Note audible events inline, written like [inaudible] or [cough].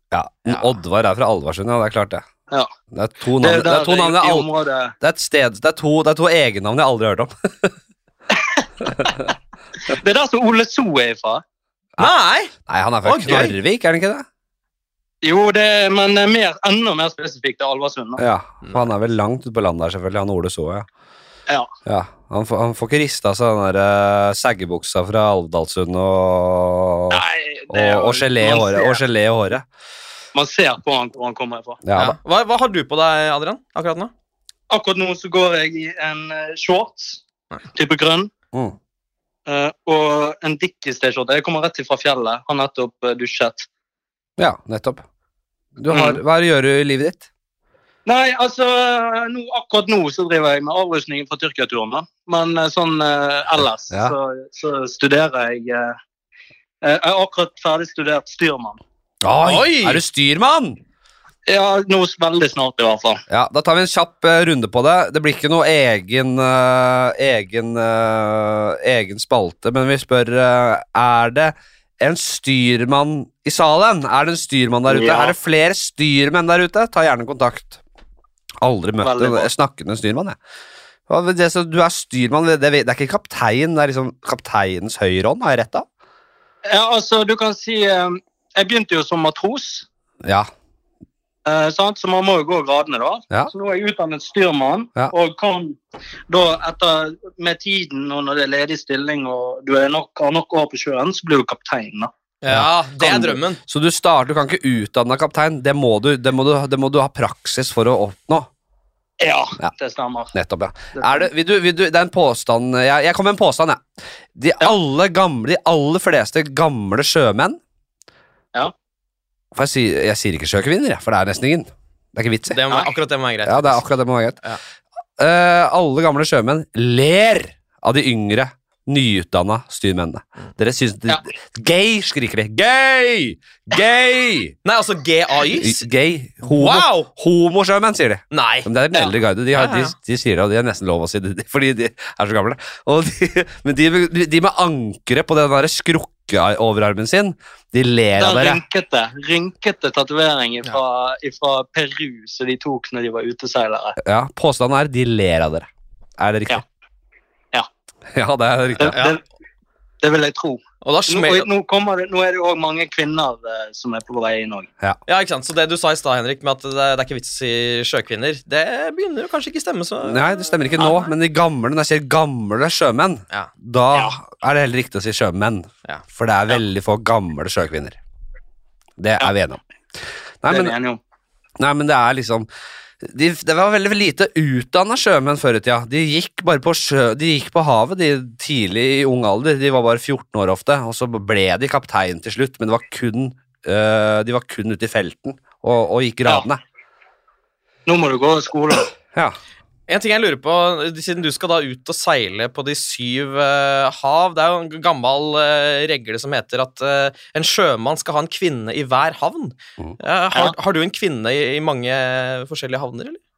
ja. Oddvar er fra Alversund, ja, det er klart det. Ja. Det er to navn, det er to navn i, jeg i aldri området. Det er et sted Det er to, det er to egennavn jeg aldri har hørt om. Det er der som Ole So er fra. Nei! [laughs] Nei, han er fra Å, gøy. Knarvik, er han ikke det? Jo, det, men eh, mer, enda mer spesifikt er Alversund. da. Ja, for han er vel langt ute på landet der, selvfølgelig. Han Ole så, ja. Ja. ja han, får, han får ikke rista seg den der eh, saggebuksa fra Alvdalsund og, Nei, og, det er jo- og gelé i man håret. ser- Og gelé i håret. Man ser på han hvor han kommer fra. Ja, Ja. da. Hva, hva har du på deg, Adrian, akkurat nå? Akkurat nå så går jeg i en eh, shorts, type grønn, Mm. eh, og en Dickies-T-skjorte. Jeg kommer rett fra fjellet. Han har nettopp eh, dusjet. ja nettopp. Du har, Mm. hva er det du gjør i livet ditt? Nei, altså nå, Akkurat nå så driver jeg med avrustningen fra Tyrkia-turen. da. Men eh, sånn eh, ellers Ja. så, så studerer jeg eh, Jeg har akkurat ferdig studert styrmann. Oi! Er du styrmann? Ja, nå s- veldig snart i hvert fall. Ja, Da tar vi en kjapp eh, runde på det. Det blir ikke noe egen eh, egen, eh, egen spalte, men vi spør eh, Er det en styrmann i salen? Er det en styrmann der ute? Ja. Er det flere styrmenn der ute? Ta gjerne kontakt. Aldri møtt Veldig en bra. snakkende styrmann, jeg. Hva vil Det, så du er styrmann, det, det, det er ikke kaptein, det er liksom kapteinens høyre hånd, har jeg rett da? Ja, altså, du kan si eh, Jeg begynte jo som matros, Ja. eh, sant? så man må jo gå gradene, da. Ja. Så nå er jeg utdannet styrmann, Ja. og kan da etter Med tiden og når det er ledig stilling og du er nok, har nok år på sjøen, så blir du kaptein, da. Ja, det er drømmen. Så du starter, du kan ikke utdanne deg kaptein, det må, du, det, må du, det må du ha praksis for å oppnå. Ja, Ja. det stemmer. Nettopp, ja. Er det, vil du, vil du, det er en påstand eh, Jeg, jeg kommer med en påstand, jeg. De, alle gamle, de aller fleste gamle sjømenn Ja. For jeg, sier- jeg sier ikke sjøkvinner, jeg, for det er nesten ingen. Det er ikke vits i. Det må, akkurat det må være greit. Ja, det er akkurat det må være greit. Ja. Eh, alle gamle sjømenn ler av de yngre, nyutdanna styrmennene. Dere syns de, Ja. Gay, skriker de. Gay! Gay! Nei, altså GAY. Gay. Homo. Wow! Homosjømenn, sier de. Nei. Men det er den eldre guide. De, har, Ja, ja, ja. De, de sier det, og de er nesten lov å si det, [laughs] fordi de er så gamle. Og de, men de, de med ankeret på den der skrukkeoverarmen sin, de ler av Den dere. rynkete, rynkete tatovering fra Peru som de tok når de var uteseilere. Ja, Påstanden er de ler av dere. Er det riktig? Ja. Ja, [laughs] det er Det, riktig. Ja. det, det vil jeg tro. Og da Nå, og smeller nå, kommer det, nå er det jo òg mange kvinner eh, som er på vei inn òg. Ja, ikke sant? Så det du sa i stad, Henrik, med at det, det er ikke vits i sjøkvinner, det begynner jo kanskje ikke stemme så Nei, det stemmer ikke nå, men de gamle, når jeg sier gamle sjømenn, Ja. da er det heller riktig å si sjømenn. Ja. For det er veldig få gamle sjøkvinner. Det er vi enige om. Nei, Det er men vi enige om. Nei, men det er liksom de, Det var veldig lite utdanna sjømenn før i tida. De gikk bare på sjø De gikk på havet de tidlig i ung alder. De var bare 14 år ofte, og så ble de kaptein til slutt, men det var kun øh, de var kun ute i felten og, og gikk Ja. gradene. Nå må du gå i skole. Ja. En ting jeg lurer på, siden du skal da ut og seile på de syv eh, hav Det er jo en gammel eh, regle som heter at eh, en sjømann skal ha en kvinne i hver havn. Mhm. Eh, har, Ja. har du en kvinne i, i mange eh, forskjellige havner, eller?